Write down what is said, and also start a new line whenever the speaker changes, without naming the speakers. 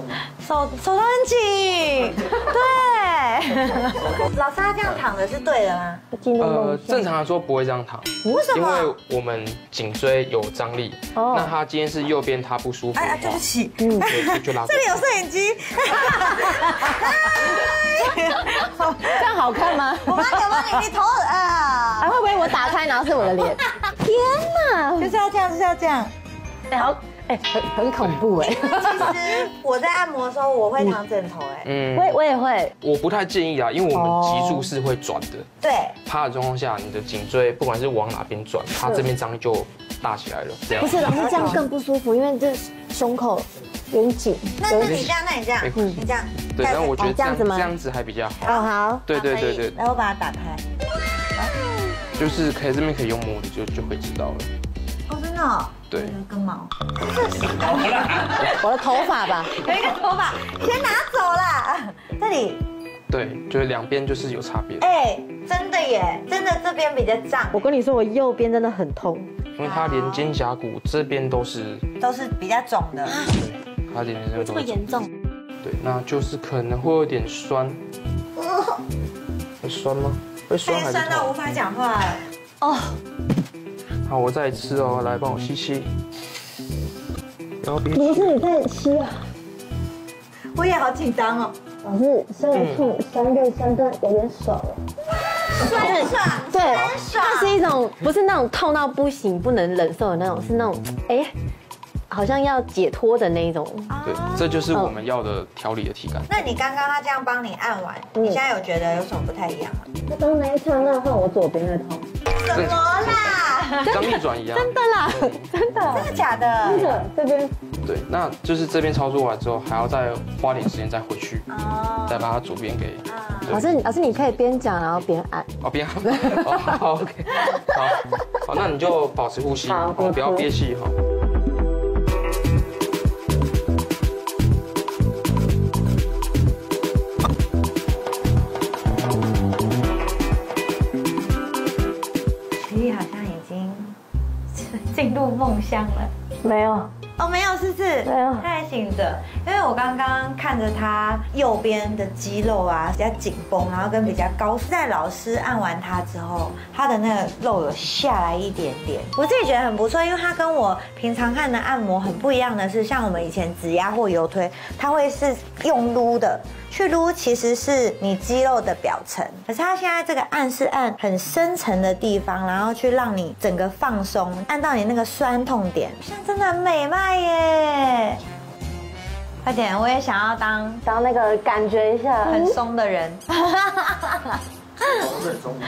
手手都很紧，对。老师他这样躺着是对的吗？
呃，正常来说不会这样躺，
为什么？
因为我们颈椎有张力。哦。那他今天是右边，他不舒服。哎呀，
对不起。
嗯。就拉。
这里有摄影机。
这样好看吗？
我帮你，我帮你，你头啊。
还会不会我打开，然后是我的脸？天哪！
就是要这样，就是要这样。
哎，好。哎，很很恐怖哎！
其实我在按摩的时候，我会躺枕头哎。嗯，
我我也会。
我不太建议啊，因为我们脊柱是会转的。
对。
趴的状况下，你的颈椎不管是往哪边转，它这边张力就大起来了。这样。
不是，老师这样更不舒服，因为这胸口有点紧。
那那你这样，那你这样，你这样。
对，然后我觉得这样子吗？这样子还比较好。
哦，好。
对对对对。
然后把它打开。
就是可以这边可以用摸的，就就会知道了。
哦，真的。
对，
根毛，
我的头发吧，
有一个头发，先拿走了。这里，
对，就是两边就是有差别。
哎，真的耶，真的这边比较胀。
我跟你说，我右边真的很痛，
因为它连肩胛骨这边都是
都是比较肿的。
对，它连这个
这么严重。
对，那就是可能会有点酸。会酸吗？会酸还是
酸到无法讲话哦。
好，我再吃哦，来帮我吸吸。
不是你在吸啊？
我也好紧张哦。
老师，现在痛，相对酸对有点爽了。
酸爽，
对，它是一种不是那种痛到不行、不能忍受的那种，是那种哎，好像要解脱的那一种。
对，这就是我们要的调理的体感。
那你刚刚他这样帮你按完，你现在有觉得有什么不太一样吗？
那刚那一刹那换我左边的痛。
怎么啦？
张力转一样！
真的啦，真的，
真的假的？
真的这边。
对，那就是这边操作完之后，还要再花点时间再回去，再把它左边给。
老师，老师你可以边讲然后边按。
哦，边按。好，OK。好，好，那你就保持呼吸，不要憋气哈。
进入梦乡了，
没有
哦，没有，是不是？
没有，
他还醒着。因为我刚刚看着他右边的肌肉啊比较紧绷，然后跟比较高。在老师按完他之后，他的那个肉有下来一点点，我自己觉得很不错。因为他跟我平常看的按摩很不一样的是，像我们以前指压或油推，他会是用撸的。去撸其实是你肌肉的表层，可是它现在这个按是按很深层的地方，然后去让你整个放松，按到你那个酸痛点，现在真的很美迈耶！快点，我也想要当
当那个感觉一下
很松的人，